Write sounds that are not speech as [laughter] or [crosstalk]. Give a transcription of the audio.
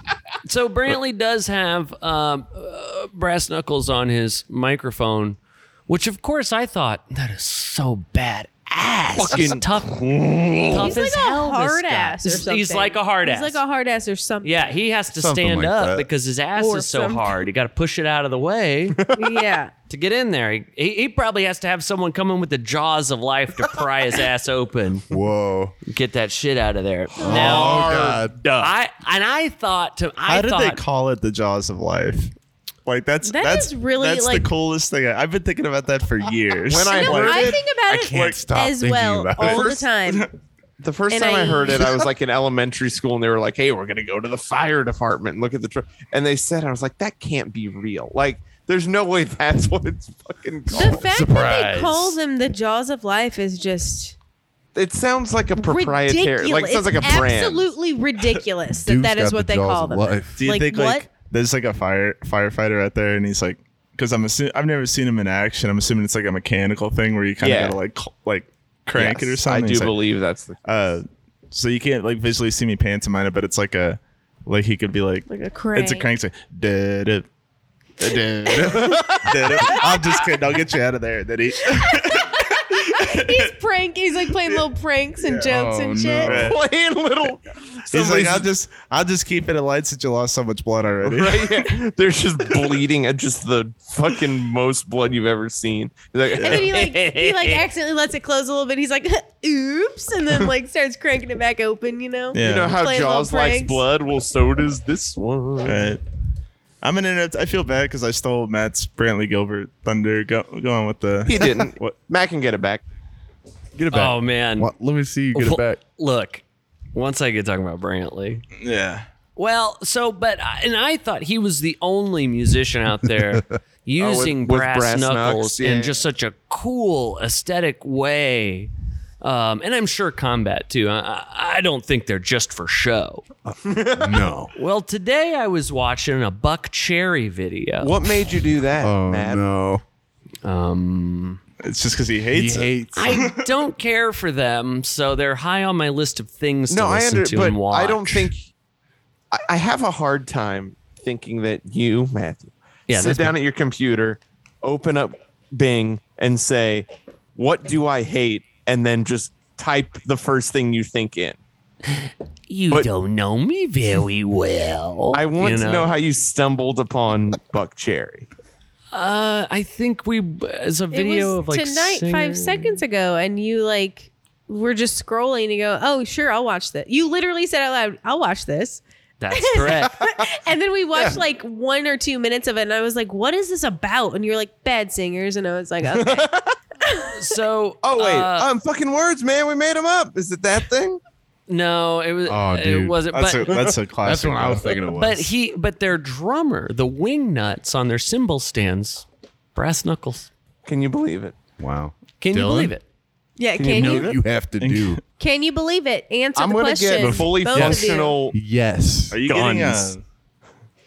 So Brantley does have um, uh, brass knuckles on his microphone, which of course I thought that is so bad ass. Fucking tough, tough He's like as a hell. this hard guy. ass or He's- something. He's like a hard ass. He's like a hard ass or something. yeah, he has to Something stand like up that. because his ass Or is so something. hard. You got to push it out of the way [laughs] yeah. to get in there. He, he, he probably has to have someone come in with the jaws of life to pry his ass open, Whoa. get that shit out of there. Oh Now, god. I and I thought to I How did thought they call it the Jaws of Life? Like that's That that's is really, that's like- the coolest thing. I, have been thinking about that for years. When I No, heard I it, think about I it can't stop as thinking well about it. all the [laughs] time. The first And time I, I- heard it, I [laughs] was like in elementary school, and they were like, "Hey, we're gonna go to the fire department and look at the truck." And they said, "I was like, that can't be real. Like, there's no way that's [laughs] what it's fucking The called. fact that Surprise. they call them the jaws of life is just it sounds like a proprietary, ridiculous. like it sounds like a It's brand. Absolutely ridiculous that Dude's that is got what the they jaws call of them. life. [laughs] Do you Like, think what? like there's like a fire firefighter out there and he's like because I'm assuming I've never seen him in action. I'm assuming it's like a mechanical thing where you kind of Yeah. gotta like cl- like crank it or Yes, something. I He's do like, believe that's the. uh, so you can't like visually see me pantomime it, but it's like a like he could be like, Like a it's a crank. It's like, "Da-da, da-da, da-da." I'm just kidding. I'll get you out of there. That he [laughs] [laughs] He's prank. He's like playing little pranks and jokes Oh, and shit. no. playing [laughs] little. he's like somebody's- I'll just I'll just keep it at light since you lost so much blood [laughs] already. [laughs] right? Yeah. They're just bleeding at just the fucking most blood you've ever seen. Like, And then he like [laughs] he [laughs] like accidentally lets it close a little bit. He's like, [laughs] oops, and then like starts cranking it back open. You know. Yeah. you know how playing little Jaws likes pranks. blood? Well, so does this one. Right. I'm gonna interrupt. I feel bad because I stole Matt's Brantley Gilbert thunder. Go, go on with the. He didn't. What? Matt can get it back. Get it Um, back. Oh man. Well, let me see you get it Well, back. Look, once I get talking about Brantley. [laughs] Yeah. Well, so but I- and I thought he was the only musician out there using with brass, brass knuckles knucks, yeah. in just such a cool aesthetic way. Um, and I'm sure combat too. I- I, I don't think they're just for show. [laughs] No. Well, today I was watching a Buck Cherry video. What made you do that, Oh Matt? no. Um, It's just because he hates it. hates. [laughs] I don't care for them, so they're high on my list of things No, to I listen under, to but and watch. I don't think. I, I have a hard time thinking that you, Matthew, Yeah, sit that's down at your computer, open up Bing, and say, "What do I hate?" and then just type the first thing you think in. you but- don't know me very well. I want you to know how you stumbled upon Buck Cherry. Uh, I think we as a It video was of like tonight, singer- five seconds ago, and you like were just scrolling and you go, oh sure, I'll watch this. You literally said out loud, I'll watch this. That's [laughs] correct. And then we watched like one or two minutes of it, and I was like, "What is this about?" And you're like, "Bad singers," and I was like, "Okay." so [laughs] Oh wait, uh, um, fucking words, man. We made them up. Is it that thing? no, it was Oh, dude. it wasn't. That's But a that's a That's classic. what I was thinking it was. but he but their drummer, the wing nuts on their cymbal stands, Brass knuckles. Can you believe it? Wow. Can you Dylan? believe it? Yeah, can know you what you have to do. can you believe it? Answer I'm the gonna question. get fully both of you. functional. Yes. Are you getting Guns. uh,